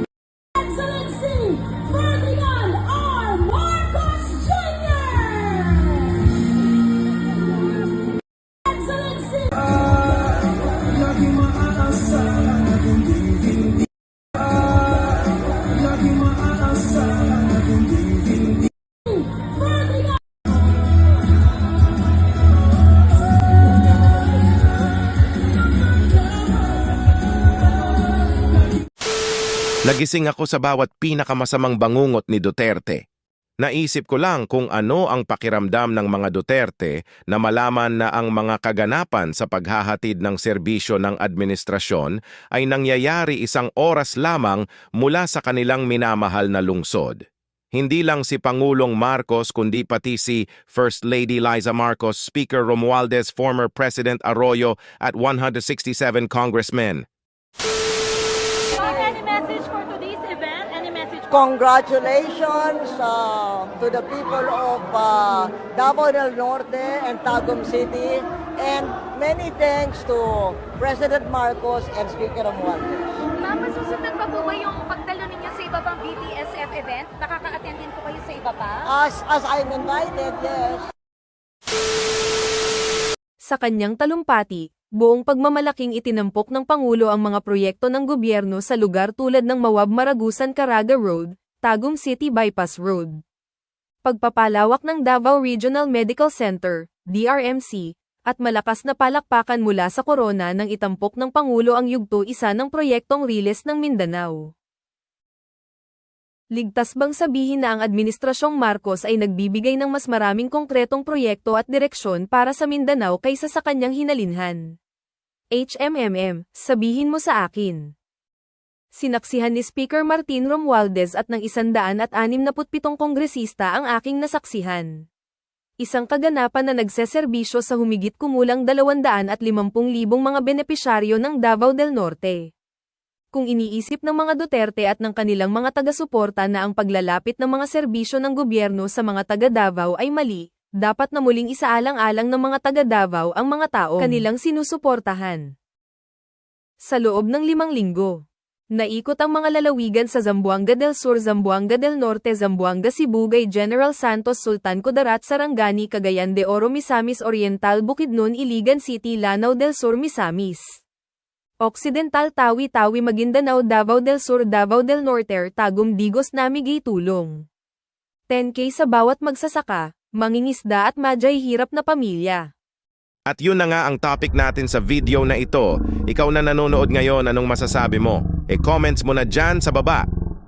Nagising ako sa bawat pinakamasamang bangungot ni Duterte. Naisip ko lang kung ano ang pakiramdam ng mga Duterte na malaman na ang mga kaganapan sa paghahatid ng serbisyo ng administrasyon ay nangyayari isang oras lamang mula sa kanilang minamahal na lungsod. Hindi lang si Pangulong Marcos kundi pati si First Lady Liza Marcos, Speaker Romualdez, former President Arroyo at 167 congressmen. For today's event? Any message? Congratulations uh, to the people of uh, Davao del Norte and Tagum City and many thanks to President Marcos and Speaker Romualdez. Ma'am, masusundan pa po ba yung pagdalo ninyo sa iba pang BTSF event? Nakaka-attend din po kayo sa iba pa? As, as I'm invited, yes. Sa kanyang talumpati, buong pagmamalaking itinampok ng Pangulo ang mga proyekto ng gobyerno sa lugar tulad ng Mawab Maragusan Caraga Road, Tagum City Bypass Road. Pagpapalawak ng Davao Regional Medical Center, DRMC, at malakas na palakpakan mula sa korona nang itampok ng Pangulo ang yugto isa ng proyektong Riles ng Mindanao. Ligtas bang sabihin na ang Administrasyong Marcos ay nagbibigay ng mas maraming konkretong proyekto at direksyon para sa Mindanao kaysa sa kanyang hinalinhan? HMMM, sabihin mo sa akin. Sinaksihan ni Speaker Martin Romualdez at ng 167 kongresista ang aking nasaksihan. Isang kaganapan na nagseserbisyo sa humigit kumulang 250,000 mga benepisyaryo ng Davao del Norte kung iniisip ng mga Duterte at ng kanilang mga taga-suporta na ang paglalapit ng mga serbisyo ng gobyerno sa mga taga Davao ay mali, dapat na muling isaalang-alang ng mga taga Davao ang mga tao kanilang sinusuportahan. Sa loob ng limang linggo, naikot ang mga lalawigan sa Zamboanga del Sur, Zamboanga del Norte, Zamboanga Sibugay, General Santos, Sultan Kudarat, Sarangani, Cagayan de Oro, Misamis Oriental, Bukidnon, Iligan City, Lanao del Sur, Misamis. Occidental Tawi-Tawi Maguindanao Davao del Sur Davao del Norte Tagum Digos Namigay Tulong 10k sa bawat magsasaka, mangingisda at madyay hirap na pamilya. At yun na nga ang topic natin sa video na ito. Ikaw na nanonood ngayon, anong masasabi mo? E-comments mo na dyan sa baba.